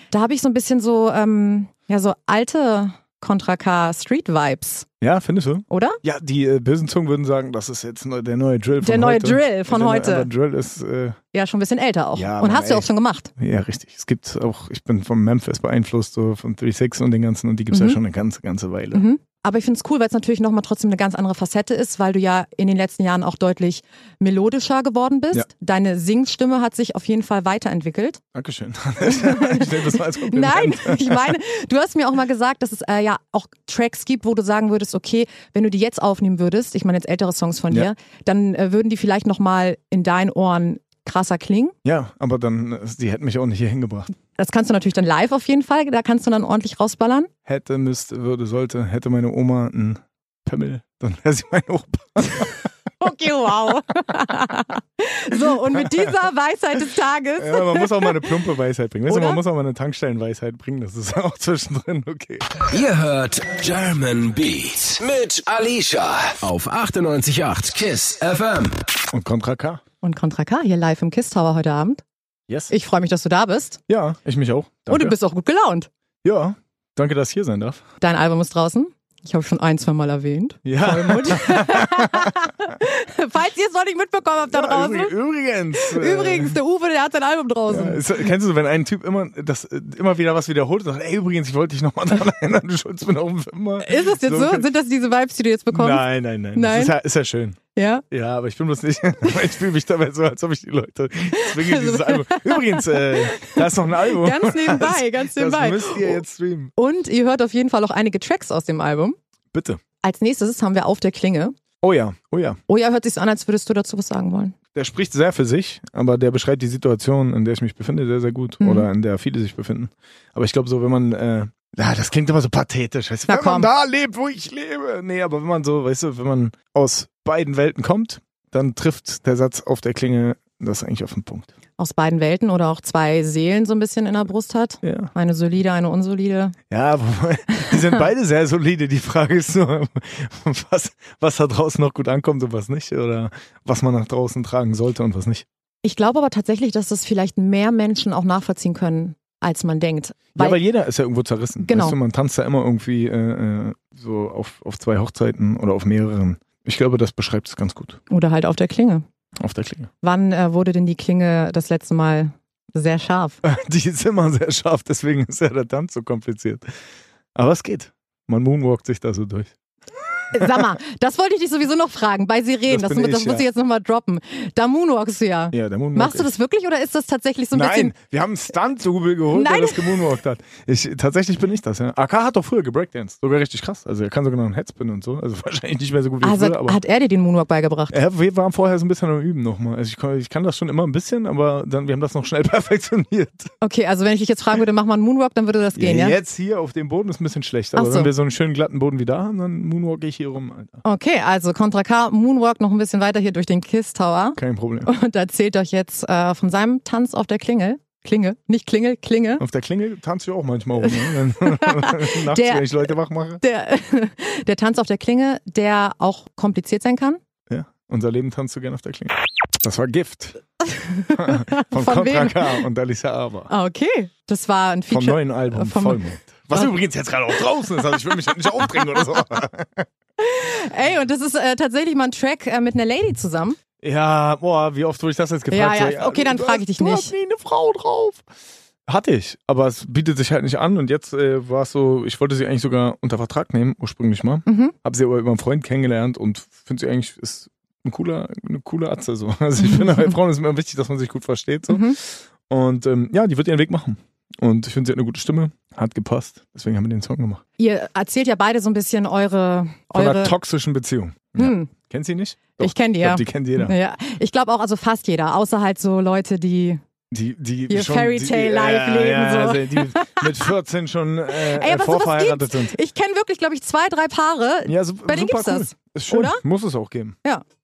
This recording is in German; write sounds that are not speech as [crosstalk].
Da habe ich so ein bisschen so, ähm, ja, so alte Contra K Street Vibes, Ja, findest du? oder? Ja, die äh, bösen Zungen würden sagen, das ist jetzt neu, der neue Drill von Der neue heute. Drill von der neue- heute. Aber Drill ist, äh, Ja, schon ein bisschen älter auch. Ja, und Mann, hast du ey. auch schon gemacht. ja richtig. Es gibt auch, ich bin von Memphis beeinflusst, so von 36 und den ganzen, und die gibt es Mhm. ja schon eine ganze, ganze Weile. Mhm. Aber ich finde es cool, weil es natürlich nochmal trotzdem eine ganz andere Facette ist, weil du ja in den letzten Jahren auch deutlich melodischer geworden bist. Ja. Deine Singstimme hat sich auf jeden Fall weiterentwickelt. Dankeschön. [laughs] ich nehme das mal als Kompliment. [laughs] Nein, ich meine, du hast mir auch mal gesagt, dass es äh, ja auch Tracks gibt, wo du sagen würdest, okay, wenn du die jetzt aufnehmen würdest, ich meine jetzt ältere Songs von Ja. dir, dann äh, würden die vielleicht nochmal in deinen Ohren krasser klingen. Ja, aber dann, äh, die hätten mich auch nicht hier hingebracht. Das kannst du natürlich dann live auf jeden Fall, da kannst du dann ordentlich rausballern. Hätte, müsste, würde, sollte, hätte meine Oma einen Pimmel, dann wäre sie mein Opa. [laughs] Okay, wow. [laughs] so, und mit dieser Weisheit des Tages Ja, man muss auch mal eine plumpe Weisheit bringen. Weißt du, Oder? man muss auch mal eine Tankstellenweisheit bringen. Das ist [laughs] auch zwischendrin okay. Ihr hört German Beat mit Alicia auf 98.8 KISS FM. Und Contra K. und Contra K hier live im Kiss Tower heute Abend. Yes. Ich freue mich, dass du da bist. ja, ich mich auch. Danke. Und du bist auch gut gelaunt. Ja, danke, dass ich hier sein darf. Dein Album ist draußen. Ich habe schon ein, zwei Mal erwähnt. [laughs] [laughs] Ja. Falls ihr es noch nicht mitbekommen habt da Ja, draußen. übrig- [laughs] Übrigens. [laughs] äh, Übrigens, der Uwe, der hat sein Album Ja, draußen. ist, kennst du, wenn ein Typ immer, das, äh, immer wieder was wiederholt und sagt, ey, übrigens, ich wollte dich nochmal daran [laughs] erinnern, du schulst mir noch immer. Ist es jetzt so? Sind das diese Vibes, die du jetzt bekommst? Nein, nein, nein. Nein? Das ist, ja, ist ja schön. Ja? [laughs] Ja, aber ich bin bloß nicht. ich fühle mich dabei so, als ob ich die Leute zwinge, [laughs] dieses Album. Übrigens, äh, da ist noch ein Album. Also, [laughs] Ganz nebenbei, ganz nebenbei. Oh. Das müsst ihr jetzt streamen. Und ihr hört auf jeden Fall auch einige Tracks aus dem Album. Bitte. Als nächstes haben wir Auf der Klinge. Oh ja, oh ja. Oh ja, hört sich an, als würdest du dazu was sagen wollen. Der spricht sehr für sich, aber der beschreibt die Situation, in der ich mich befinde, sehr, sehr gut. Mhm. Oder in der viele sich befinden. Aber ich glaube, so, wenn man. Äh, ja, das klingt immer so pathetisch. Weißt du, Na wenn komm. man da lebt, wo ich lebe. Nee, aber wenn man so, weißt du, wenn man aus beiden Welten kommt, dann trifft der Satz auf der Klinge das eigentlich auf den Punkt. Aus beiden Welten oder auch zwei Seelen so ein bisschen in der Brust hat. Ja. Eine solide, eine unsolide. Ja, [laughs] wobei, die sind beide sehr solide. Die Frage ist nur, [laughs] was, was da draußen noch gut ankommt und was nicht. Oder was man nach draußen tragen sollte und was nicht. Ich glaube aber tatsächlich, dass das vielleicht mehr Menschen auch nachvollziehen können, als man denkt. ja, weil jeder ist ja irgendwo zerrissen. Genau. Weißt du, man tanzt ja immer irgendwie äh, äh, so auf, auf zwei Hochzeiten oder auf mehreren. Ich glaube, das beschreibt es ganz gut oder halt auf der Klinge. auf der Klinge. [laughs] Wann äh, wurde denn die Klinge das letzte Mal sehr scharf? Die ist immer sehr scharf, deswegen ist ja der Tanz so kompliziert. Aber es geht. Man moonwalkt sich da so durch. Sag mal, das wollte ich dich sowieso noch fragen, bei Sirenen, das, Das das, bin das ich, muss ich ja. jetzt nochmal droppen. Da moonwalkst du ja. Ja, der Moonwalk Machst du ist- das wirklich oder ist das tatsächlich so ein Nein, bisschen... wir haben einen Stunt-Double geholt, Nein. der das gemoonwalkt hat. Ich, tatsächlich bin ich das, ja. AK hat doch früher gebreakdanced. Sogar richtig krass. Also er kann sogar noch einen Headspin und so. Also [laughs] wahrscheinlich nicht mehr so gut wie Also früher, hat, aber. hat er dir den Moonwalk beigebracht? Ja, wir waren vorher so ein bisschen am Üben nochmal. Also ich, kann- ich kann das schon immer ein bisschen, aber dann, wir haben das noch schnell [laughs] perfektioniert. Okay, also wenn ich dich jetzt fragen würde, mach mal einen Moonwalk, dann würde das gehen, ja? Jetzt hier auf dem Boden ist ein bisschen schlecht, Ach aber so. wenn wir so einen schönen glatten Boden wie da haben, dann moonwalk ich hier rum, Alter. Okay, also Contra K, Moonwalk noch ein bisschen weiter hier durch den Kiss Tower. Kein Problem. Und erzählt euch jetzt äh, von seinem Tanz auf der Klingel. Klinge, nicht Klingel, Klinge. Auf der Klingel tanzt ich auch manchmal rum, ne? [laughs] Wenn- [laughs] nachts, Der- wenn ich Leute wach mache. Der, [laughs] der Tanz auf der Klinge, der auch kompliziert sein kann. Ja, unser Leben tanzt so gern auf der Klinge. Das war Gift. Von, Von Contra wem? K und Alisa Ava. Ah, okay. Das war ein Vom Feature. Äh, neuen Album vom- Vollmond. Was übrigens jetzt gerade auch draußen ist, also ich will mich halt nicht aufdrängen oder so. Ey, und das ist äh, tatsächlich mal ein Track äh, mit einer Lady zusammen. Ja, boah, wie oft wurde ich das jetzt gefragt? Ja, ja, So, okay, dann du- frag ich dich du nicht. hast nie eine Frau drauf. Hatte ich, aber es bietet sich halt nicht an und jetzt äh, war es so, ich wollte sie eigentlich sogar unter Vertrag nehmen, ursprünglich mal. Mhm. Hab sie aber über einen Freund kennengelernt und finde sie eigentlich ist ein cooler, eine coole Atze so. [laughs] Also ich [laughs] finde, bei Frauen ist immer wichtig, dass man sich gut versteht so. Mhm. Und ähm, ja, die wird ihren Weg machen. Und ich finde, sie hat eine gute Stimme, hat gepasst. Deswegen haben wir den Song gemacht. Ihr erzählt ja beide so ein bisschen eure. Von einer eure toxischen Beziehung. Ja. Hm, Kennt sie nicht? Ich kenn die, glaub, ja. Die kennt jeder. ja. Ich glaube auch, also fast jeder, außer halt so Leute, die. Die, die Ihr schon, Fairytale die, Life ja, leben, ja, so. Also [laughs] die mit 14 schon äh, Ey, aber sowas vorverheiratet gibt's. sind. Ich kenne wirklich, glaube ich, zwei, drei Paare. Ja, so, Bei denen super gibt's cool. das. Ist schön. Oder? Muss es auch geben. Ja.